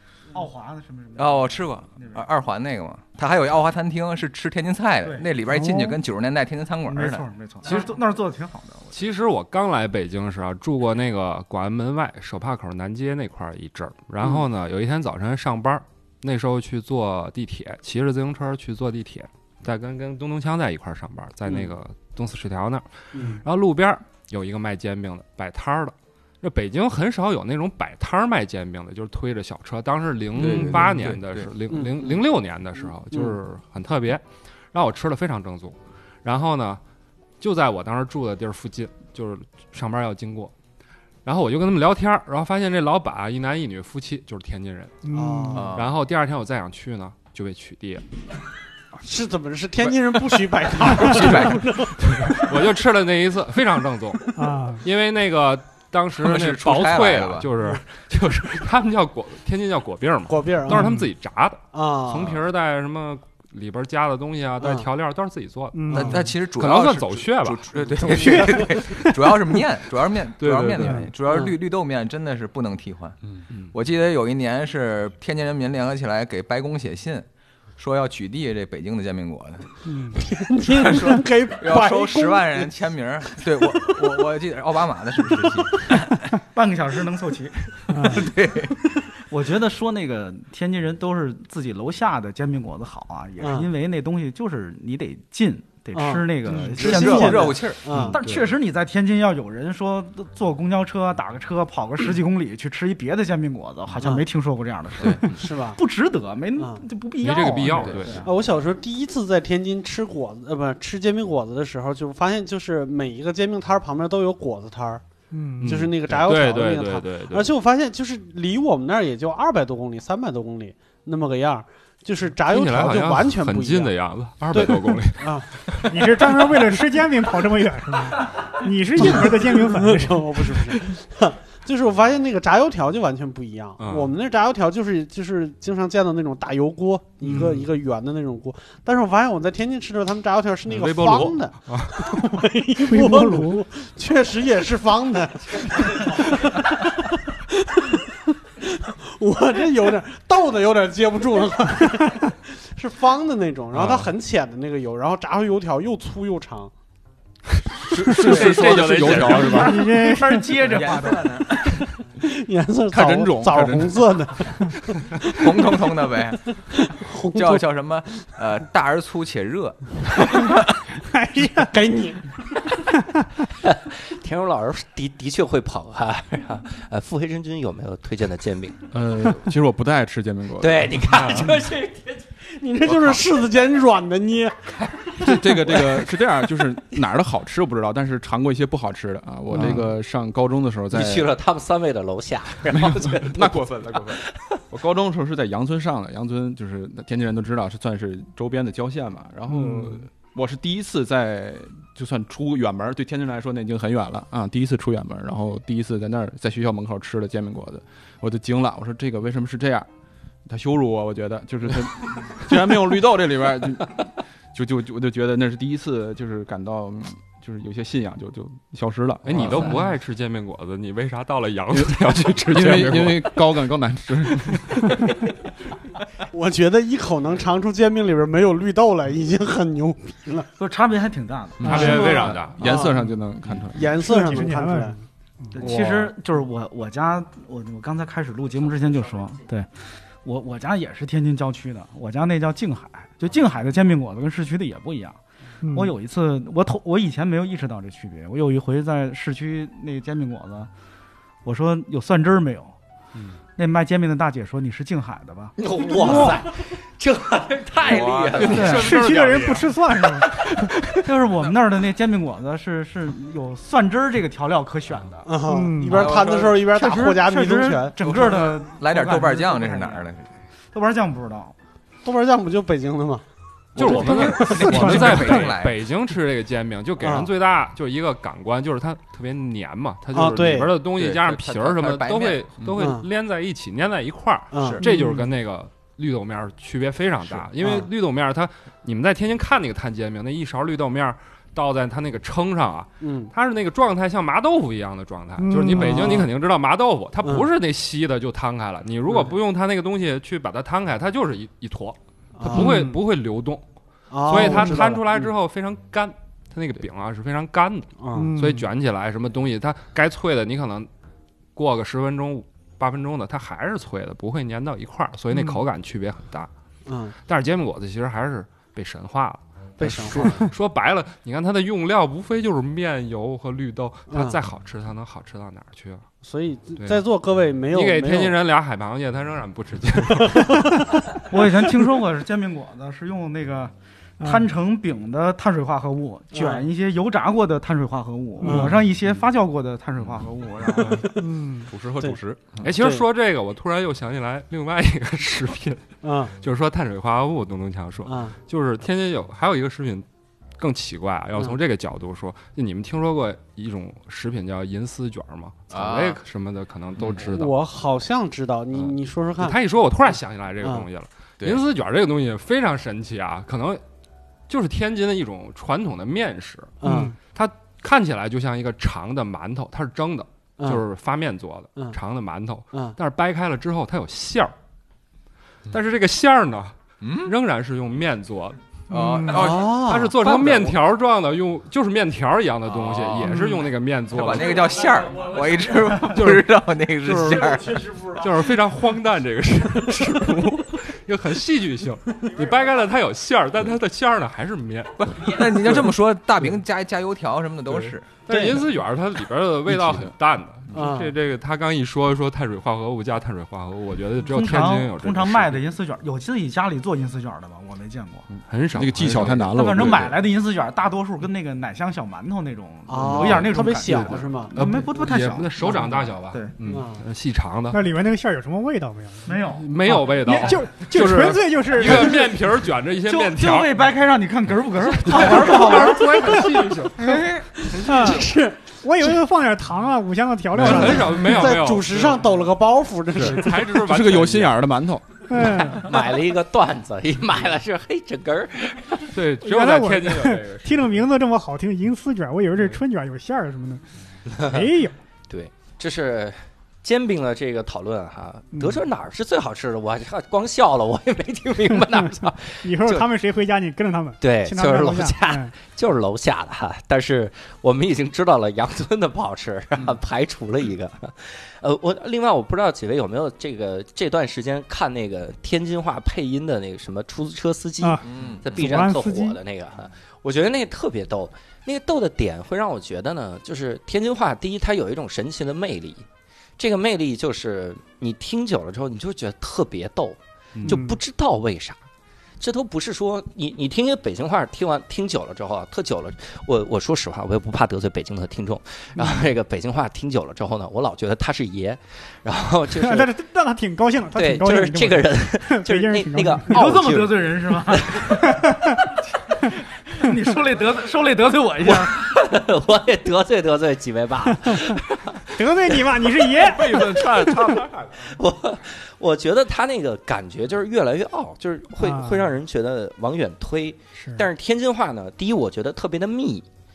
奥华的什么什么，哦，我吃过那边二二环那个嘛，它还有一奥华餐厅是吃天津菜的对，那里边一进去哦跟九十年代天津餐馆没似错的。没错，其实那儿做的挺好的，我其实我刚来北京时啊，住过那个广安门外手帕口南街那块儿一阵儿。然后呢，有一天早晨上班儿，那时候去坐地铁，骑着自行车去坐地铁，在跟跟东东锵在一块儿上班，在那个东四十条那儿。嗯然后路边儿有一个卖煎饼的，摆摊儿的。这北京很少有那种摆摊儿卖煎饼的，就是推着小车。当时对零对八对年的对时候，零嗯零零六年的时候，就是很特别，让我吃的非常正宗。然后呢，就在我当时住的地儿附近，就是上班要经过。然后我就跟他们聊天儿，然后发现这老板啊一男一女夫妻就是天津人。嗯，啊然后第二天我再想去呢，就被取缔了。是怎么是天津人不许摆摊 儿？几百 个我就吃了那一次，非常正宗。啊，因为那个当时他们那是出薄差脆来的啊，吧就是 就是他们叫果，天津叫果饼嘛， 果篦儿都是啊他们自己炸的，啊，层皮儿带什么里边加的东西啊，带嗯调料都是自己做的，嗯那那其实主可能要算是走穴吧主。对对对对，主要是面，主要是面，主对对要是面的对原因，主要是嗯绿绿豆面真的是不能替换。嗯嗯我记得有一年是天津人民联合起来给白宫写信，说要取缔这北京的煎饼果子，嗯天津人 给要摆收公十万人签名儿。 对我我我记得奥巴马的是 不是时期？ 半个小时能凑齐。啊我觉得说那个天津人都是自己楼下的煎饼果子好啊，也是嗯因为那东西就是你得近，得啊吃那个嗯新热鲜乎的热乎气儿，啊，但确实你在天津要有人说坐公交车打个车跑个十几公里去吃一别的煎饼果子，好像没听说过这样的事儿，是吧？不值得，没嗯就不必要啊，没这个必要对对啊，我小时候第一次在天津吃果子，呃，不是吃煎饼果子的时候，就发现就是每一个煎饼摊儿旁边都有果子摊儿，嗯，就是那个炸油条的对那对个摊对儿。对对而，且我发现，就是离我们那儿也就二百多公里、三百多公里那么个样儿，就是炸油听起来条好就像完全很不一近样的样子，二对百多公里。啊！你是专门为了吃煎饼跑这么远是吗？你是硬核的煎 饼粉， 这是我不是不是，就是我发现那个炸油条就完全不一样。嗯我们那炸油条就是就是经常见到那种大油锅，一个、嗯一个圆的那种锅，但是我发现我在天津吃的时候，他们炸油条是那微个波炉方的，微波炉炉 确实也是方 的。我这有点逗的，有点接不住了， 是方的那种，然后嗯它很浅的那个油，然后炸出油条又粗又长，是是说的是油条是吧？你这 嗯没法接着颜话色筒。呢颜色看枣人种枣看人红色 的， 红彤彤的呗。红叫豆叫什么？呃，大而粗且热。哎呀，给你，田茹老师的的确会捧哈、呃，腹黑真君有没有推荐的煎饼？呃，其实我不太爱吃煎饼果子，对，你看，这是你这就是柿子捡软的捏，这这个这个是这样，就是哪儿的好吃我不知道，但是尝过一些不好吃的啊。我这个上高中的时候在你去了他们三位的楼下，然后就那过分了，过分了。我高中的时候是在杨村上的，杨村就是天津人都知道是算是周边的郊县嘛。然后我是第一次在就算出远门，对天津人来说那已经很远了啊，第一次出远门，然后第一次在那儿在学校门口吃的煎饼果子，我就惊了，我说这个为什么是这样？他羞辱我，我觉得就是他居然没有绿豆这里边儿，就就就我就觉得那是第一次，就是感到嗯就是有些信仰就就消失了。哎，你都不爱吃煎饼果子，你为啥到了阳朔要去吃因煎为饼果子？因为高跟高难吃， 我觉得一口能尝出煎饼里边没有绿豆来，已经很牛逼，就差别还挺大的。嗯差别非常大。 颜色上就能看出啊来。颜色上几十啊能年看出来了。对其实就是我我家我我刚才开始录节目之前就说，对我我家也是天津郊区的，我家那叫静海，就静海的煎饼果子跟市区的也不一样。嗯我有一次，我头我以前没有意识到这区别。我有一回在市区那煎饼果子，我说有蒜汁儿没有？那卖煎饼的大姐说你是静海的吧？哇塞，这太厉害 了！对，市区的人不吃蒜是 吗？就是我们那儿的那煎饼果子是是有蒜汁儿这个调料可选的。嗯，嗯一边摊的时候一边打确实霍家迷确踪实拳，整个的 来点豆瓣酱，这是哪儿 的？豆瓣酱不知嗯道，豆瓣酱不就北京的吗？就是我们我们在四川人来哎北北京吃这个煎饼，就给人最大就一个感官，就是它特别黏嘛，它啊就是对里边的东西对加上它它皮儿什么它的白都面会都会嗯连在一起，粘在一块儿。嗯是这就是跟那个绿豆面儿区别非常大，因为嗯绿豆面儿它，你们在天津看那个摊煎饼，那一勺绿豆面儿倒在它那个称上啊，嗯，它是那个状态像麻豆腐一样的状态，嗯就是你北哦京你肯定知道麻豆腐，它嗯不是那稀的就摊开了，你如果不用它那个东西去把它摊开，它就是一一坨，它不会嗯不会流动，啊，所以它我知道了摊出来之，后非常干。它那个饼啊是非常干的，嗯，啊所以卷起来什么东西，它该脆的你可能过个十分钟、八分钟的，它还是脆的，不会粘到一块儿，所以那嗯口感区别很大。嗯，但是煎饼果子其实还是被神化了。被神化说 说白了，你看它的用料无非就是面油和绿豆，它嗯再好吃，它能好吃到哪儿去啊？所以对在座各位没有你给天没津有人俩海螃蟹，他仍然不吃煎。嗯我以前听说过是煎饼果子是用那个嗯摊成饼的碳水化合物，卷一些油炸过的碳水化合物，嗯抹上一些发酵过的碳水化合物，然后嗯，主食和主食，哎，其实对说这个，我突然又想起来另外一个食品，嗯就是说碳水化合物。东东强说，嗯就是天津有还有一个食品更奇怪啊，要从嗯这个角度说，就你们听说过一种食品叫银丝卷儿吗？草啊嗯莓什么的可能都知道。我好像知道，你嗯你说说看，他一说，我突然想起来这个东西了。嗯对银丝卷这个东西非常神奇啊，可能就是天津的一种传统的面食，嗯，看起来就像一个长的馒头，它是蒸的，嗯就是发面做的、嗯长的馒头，嗯但是掰开了之后它有馅儿，但是这个馅儿呢，嗯仍然是用面做的，哦嗯哦，哦，它是做成面条状的，用就是面条一样的东西，哦也是用那个面嗯做管的，那个叫馅儿，我一直不知道那个是馅儿。就是非常荒诞这个食 食物，又很戏剧性。你掰开了它有馅儿，但它的馅儿呢还是面。那你就这么 说，大饼加加油条什么的都是。但是银丝卷儿它里边儿的味道很淡的。嗯这这个他刚一说说碳水化合物加碳水化合物，我觉得只有通天津有常这个通常事卖的银丝卷，有自己家里做银丝卷的吗？我没见过。嗯很少，那个技巧太很少。难了。那反我正觉得买来的银丝卷，大多数跟那个奶香小馒头那种哦有一点那特种别感觉小是吗？呃，没不不太也小那手掌大小吧？对，嗯嗯，呃细长的，那里面那个馅儿有什么味道没有？没有，没有味道啊也，就就就是纯粹就是一个面皮儿卷着一些就面就条儿，被掰开让你看嗝不嗝，好玩不好玩？所以很戏剧性。啊，是我以为会放点糖啊、五香的调料上很少，没有没在有，主食上抖了个包袱，这是 是材质这完是个有心新眼儿的馒头，嗯，买了一个段子，一买了是嘿这根儿，对，只有原来在我天津有这个。听着名字这么好听，银丝卷，我以为是春卷有馅儿什么的，没有。这是。煎饼的这个讨论哈，嗯德州哪儿是最好吃的？我还光笑了，我也没听明白哪儿叫。以后就他们谁回家，你跟着他们。对，去就他们是楼楼下，嗯就是楼下的哈，但是我们已经知道了杨村的不好吃， 排除了一个。呃，我另外我不知道几位有没有这个这段时间看那个天津话配音的那个什么出租车司机，啊嗯，在 B 左站岸特司机火的那个，哈我觉得那个特别逗。那个逗的点会让我觉得呢，就是天津话，第一它有一种神奇的魅力，这个魅力嗯就是你听久了之后，你就觉得特别逗，就不知道为啥。这都不是说你你听一个北京话，听完听久了之后啊，特久了，我我说实话，我也不怕得罪北京的听 众。然后这个北京话听久了之后呢，我老觉得他是爷，然 后就但是是但他挺高兴的，他对，挺高就兴的。是这个人，人就是那那个你傲都这么劲儿得罪人是吗？ 你受累得罪受累得罪我一下， 我也得罪得罪几位爸。得罪你嘛，你是 爷，辈分差差不多。 我我觉得他那个感觉就是越来越傲，就是会、啊会让人觉得往远推。是嗯但是天津话呢，第一我觉得特别的密，